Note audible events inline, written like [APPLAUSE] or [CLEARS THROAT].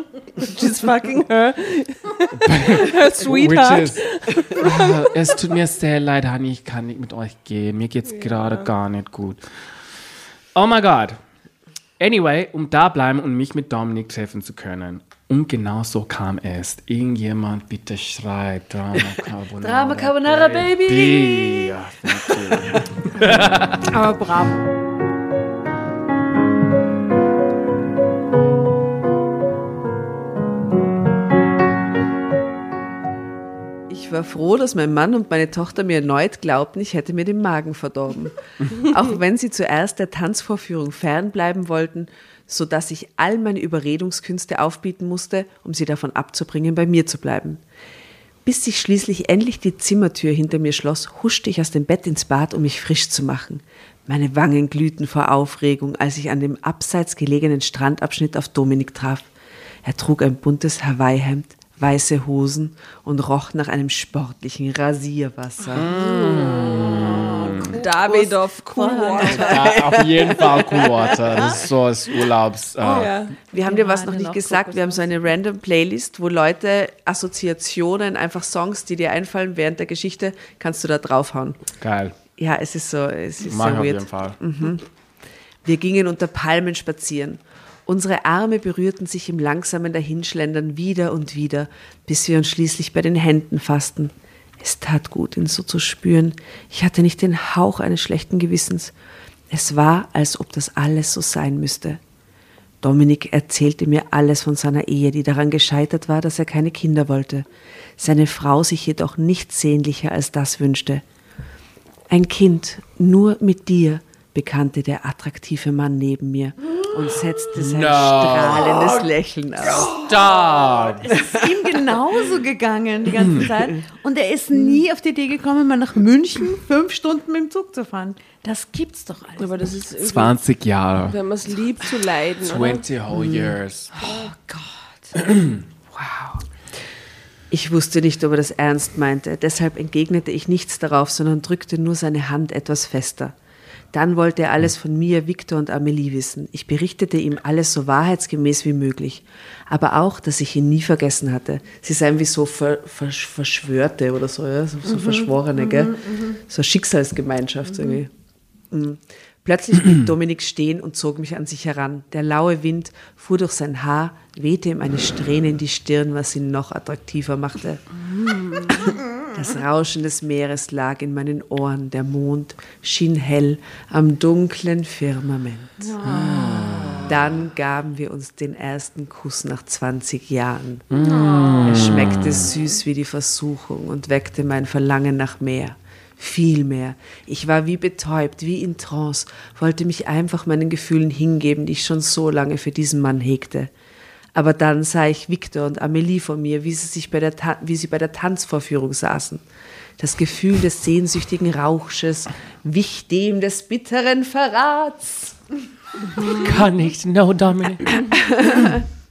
She's fucking her. [LAUGHS] her sweetheart. is. Äh, es tut mir sehr leid, Honey, ich kann nicht mit euch gehen. Mir geht's gerade gar nicht gut. Oh my God. Anyway, um da bleiben und mich mit Dominik treffen zu können. Und genau so kam es. Irgendjemand bitte schreit Drama [LAUGHS] Carbonara. Drama Carbonara, Baby. Ja, thank you. [LAUGHS] Aber bravo. War froh, dass mein Mann und meine Tochter mir erneut glaubten, ich hätte mir den Magen verdorben. [LAUGHS] Auch wenn sie zuerst der Tanzvorführung fernbleiben wollten, sodass ich all meine Überredungskünste aufbieten musste, um sie davon abzubringen, bei mir zu bleiben. Bis sich schließlich endlich die Zimmertür hinter mir schloss, huschte ich aus dem Bett ins Bad, um mich frisch zu machen. Meine Wangen glühten vor Aufregung, als ich an dem abseits gelegenen Strandabschnitt auf Dominik traf. Er trug ein buntes Hawaii-Hemd, weiße Hosen und roch nach einem sportlichen Rasierwasser. Davidoff Coolwater. Ja, auf jeden Fall Cool Water. Das ist so das Urlaubs. Äh, Ja. Wir haben dir was noch nicht gesagt. Wir haben so eine random Playlist, wo Leute Assoziationen, einfach Songs, die dir einfallen während der Geschichte, kannst du da draufhauen. Geil. Ja, es ist so, es ist Mach so auf weird. jeden Fall. Wir gingen unter Palmen spazieren. Unsere Arme berührten sich im langsamen Dahinschlendern wieder und wieder, bis wir uns schließlich bei den Händen fassten. Es tat gut, ihn so zu spüren. Ich hatte nicht den Hauch eines schlechten Gewissens. Es war, als ob das alles so sein müsste. Dominik erzählte mir alles von seiner Ehe, die daran gescheitert war, dass er keine Kinder wollte, seine Frau sich jedoch nichts sehnlicher als das wünschte. Ein Kind, nur mit dir, bekannte der attraktive Mann neben mir und setzte sein strahlendes Lächeln auf. Stop! ihm genauso gegangen die ganze Zeit. Und er ist nie auf die Idee gekommen, mal nach München fünf Stunden mit dem Zug zu fahren. Das gibt's doch alles. Aber das ist irgendwie, 20 Jahre. wenn man es liebt, zu leiden. Oder? 20 whole years. Ich wusste nicht, ob er das ernst meinte, deshalb entgegnete ich nichts darauf, sondern drückte nur seine Hand etwas fester. Dann wollte er alles von mir, Victor und Amelie wissen. Ich berichtete ihm alles so wahrheitsgemäß wie möglich. Aber auch, dass ich ihn nie vergessen hatte. Sie seien wie so ver, ver, Verschwörte oder so, ja? so, so Verschworene, gell? So eine Schicksalsgemeinschaft irgendwie. Mhm. Plötzlich blieb [CLEARS THROAT] Dominik stehen und zog mich an sich heran. Der laue Wind fuhr durch sein Haar, wehte ihm eine Strähne in die Stirn, was ihn noch attraktiver machte. Das Rauschen des Meeres lag in meinen Ohren, der Mond schien hell am dunklen Firmament. Dann gaben wir uns den ersten Kuss nach 20 Jahren. Er schmeckte süß wie die Versuchung und weckte mein Verlangen nach mehr. Viel mehr. Ich war wie betäubt, wie in Trance, wollte mich einfach meinen Gefühlen hingeben, die ich schon so lange für diesen Mann hegte. Aber dann sah ich Victor und Amelie vor mir, wie sie, sich bei der Ta wie sie bei der Tanzvorführung saßen. Das Gefühl des sehnsüchtigen Rausches wich dem des bitteren Verrats. Gar nicht. No, Dominic.